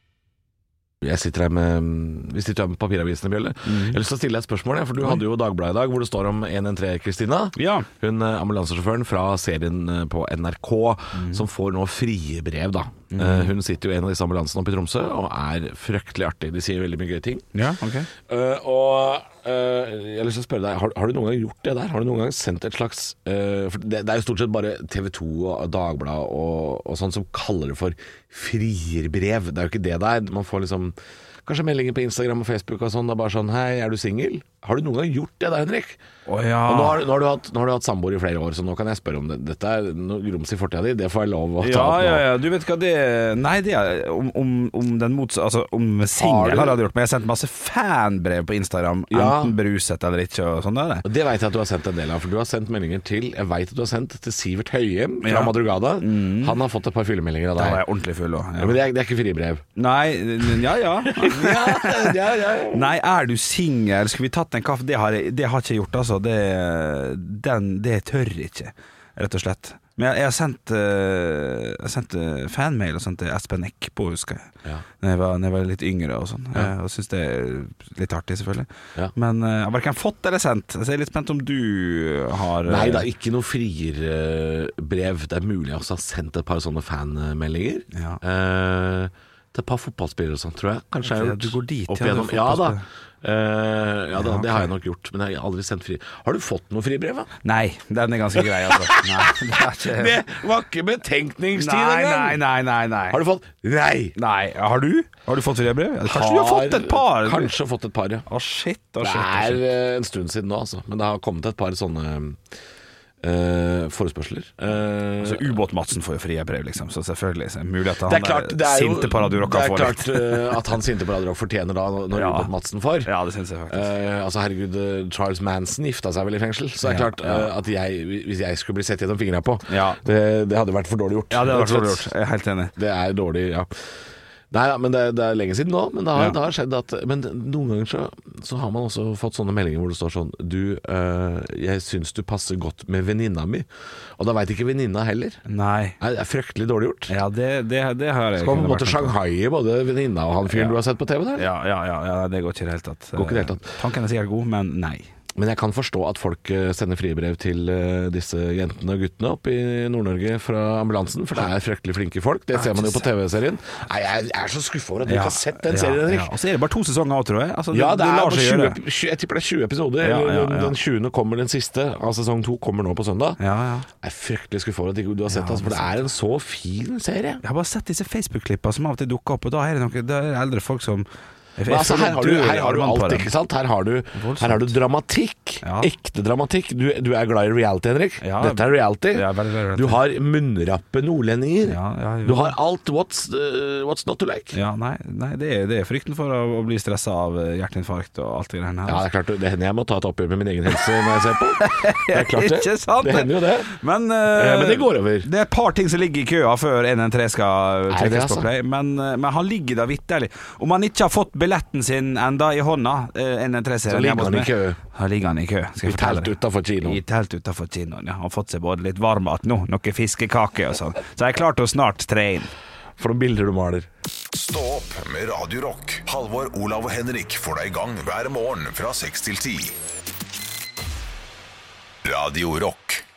Jeg sitter her med, mm, vi sitter her med papiravisene, Bjelle. Jeg har lyst til å stille deg et spørsmål, jeg, for du hadde jo Dagbladet i dag hvor det står om 113 Kristina. Ja. Hun eh, ambulansesjåføren fra serien eh, på NRK som får nå frie brev, da. Eh, Hun sitter jo i en av disse ambulansene oppe i Tromsø og er fryktelig artig. De sier veldig mye gøye ting. Ja, ok Eh, og eh, jeg har lyst til å spørre deg, har, har du noen gang gjort det der? Har du noen gang sendt et slags eh, For det, det er jo stort sett bare TV 2 og Dagbladet og, og sånn som kaller det for frierbrev. Det er jo ikke det det er. Man får liksom kanskje meldinger på Instagram og Facebook og sånn. Det er bare sånn Hei, er du singel? Har du noen gang gjort det der, Henrik? Å ja. Og nå har, nå, har du hatt, nå har du hatt samboer i flere år, så nå kan jeg spørre om det. Dette er noe grums i fortida di, det får jeg lov å ta Ja, opp nå. ja, ja, du vet hva det Nei, det er om, om, om den motsatte Altså, om Har du- singel har jeg gjort, men jeg har sendt masse fanbrev på Instagram. Ja. Enten beruset eller ikke, og sånn der. Og Det veit jeg at du har sendt en del av, for du har sendt meldinger til Jeg vet at du har sendt til Sivert Høyem fra Ja. Mm. Madrugada. Han har fått et par fyllemeldinger av Da deg. var jeg ordentlig full òg. Ja, men det er, det er ikke fribrev. Nei, ja ja. ja, ja. Nei, er du singel, skulle vi tatt en kaffe? Det har jeg det har ikke jeg gjort, altså. Det, den, det tør jeg ikke, rett og slett. Men jeg, jeg har sendt, eh, jeg har sendt eh, fanmail og sånt til Espen Eckbo, husker jeg. Ja. Når jeg, var, når jeg var litt yngre og sånn. Eh, Og syns det er litt artig, selvfølgelig. Ja. Men eh, jeg har verken fått eller sendt. Så jeg er litt spent om du har eh, Nei da, ikke noe frierbrev. Det er mulig jeg også har sendt et par sånne fanmeldinger. Ja. Eh, til et par fotballspillere og sånn, tror jeg. Kanskje jeg har Ja, gjort du går dit, opp ja, du er igjennom. Ja da. fotballspiller. Eh, ja, da Ja, Det har ok. jeg nok gjort, men jeg har aldri sendt fri. Har du fått noe fribrev, da? Nei, den er ganske grei, altså. Nei, det er ikke Det var ikke betenkningstid Nei, nei, nei, nei, nei. Har du fått Nei! Nei, har du? Har du fått fribrev? Kanskje du har fått et par? du. Kanskje fått et par, ja. Å, shit, å, Det shit, å, er shit. eh, en stund siden nå, altså. Men det har kommet et par sånne eh, forespørsler. Eh, Så Ubåt-Madsen får jo frie brev, liksom. Så selvfølgelig. Så er det mulig at han det er klart, det er jo, sinte på Radio Rock det kan er få klart litt. eh, at han sinte på Radio Rock fortjener da, når Ja. Robert Madsen får. Ja, det syns jeg faktisk. Eh, altså herregud, eh, Charles Manson gifta seg vel i fengsel, så det er Ja, klart eh, at jeg, hvis jeg skulle bli sett gjennom fingra på, Ja. det, det hadde vært for dårlig gjort. Ja, det Rett og hadde vært slett. gjort. Jeg er helt enig. Det er dårlig, ja. Nei, ja, men det, det er lenge siden nå, men det har, Ja. det har skjedd at Men noen ganger så, så har man også fått sånne meldinger hvor det står sånn Du, eh, jeg syns du passer godt med venninna mi. Og da veit ikke venninna heller. Nei. Nei, det er fryktelig dårlig gjort. Ja, det, det, det har jeg Skal man på en kunne måte vært med på. shanghaie både venninna og han fyren Ja. du har sett på TV der? Ja, ja, ja, ja, det går ikke i det hele tatt. Går ikke i det hele tatt. Eh, Tanken er sikkert god, men nei. Men jeg kan forstå at folk eh, sender fribrev til eh, disse jentene og guttene oppe i Nord-Norge fra ambulansen, for det er fryktelig flinke folk. Det ser man jo på TV-serien. Nei, jeg er så skuffa over at du ikke har sett den serien, Henrik. Og så er det bare to sesonger òg, tror jeg. Altså, Ja, det er lar på seg 20, gjøre. epi- tjue- jeg tipper det er 20 episoder. Ja, eller ja, den- ja. Den 20. kommer den siste av sesong 2, kommer nå på søndag. Ja, ja. Jeg er fryktelig skuffa over at ikke du har sett Ja, den, altså, for det er en så fin serie. Jeg har bare sett disse Facebook-klippa som av og til dukker opp, og da er det noen da er det eldre folk som jeg, Men altså, her har du, her har du alt, ikke ikke sant? Her har du, her har du dramatikk. Ja. Ekte dramatikk. Du, du er glad i reality, Henrik. Ja. Dette er reality. Ja, veldig glad i reality. Du har munnrappe nordlendinger. Ja, ja, jo. du har alt what's, eh, what's not to like. Ja, nei, nei det, er, det er frykten for å, å bli stressa av eh, hjerteinfarkt og alt det greiene her. Ja, det er klart det hender jeg må ta et oppgjør med min egen helse når jeg ser på. Det er klart det. Ikke sant? Det hender jo det. Men, eh, Eh, men det går over. Det er et par ting som ligger i køa før 113 skal Er det trekkes altså? på play, men, eh, men han ligger da vitterlig. Om han ikke har fått billetten sin enda i hånda, eh, 113 Så ligger han i kø. Da ligger han i kø. Skal I jeg fortelle telt deg. utenfor kinoen. I telt utenfor kinoen, ja. Han har fått seg både litt varmmat nå, noe fiskekake og sånn. Så jeg klarte å snart tre inn. For noen bilder du maler. Stå opp med Radio Rock. Halvor, Olav og Henrik får deg i gang hver morgen fra 6 til 10. Radio Rock.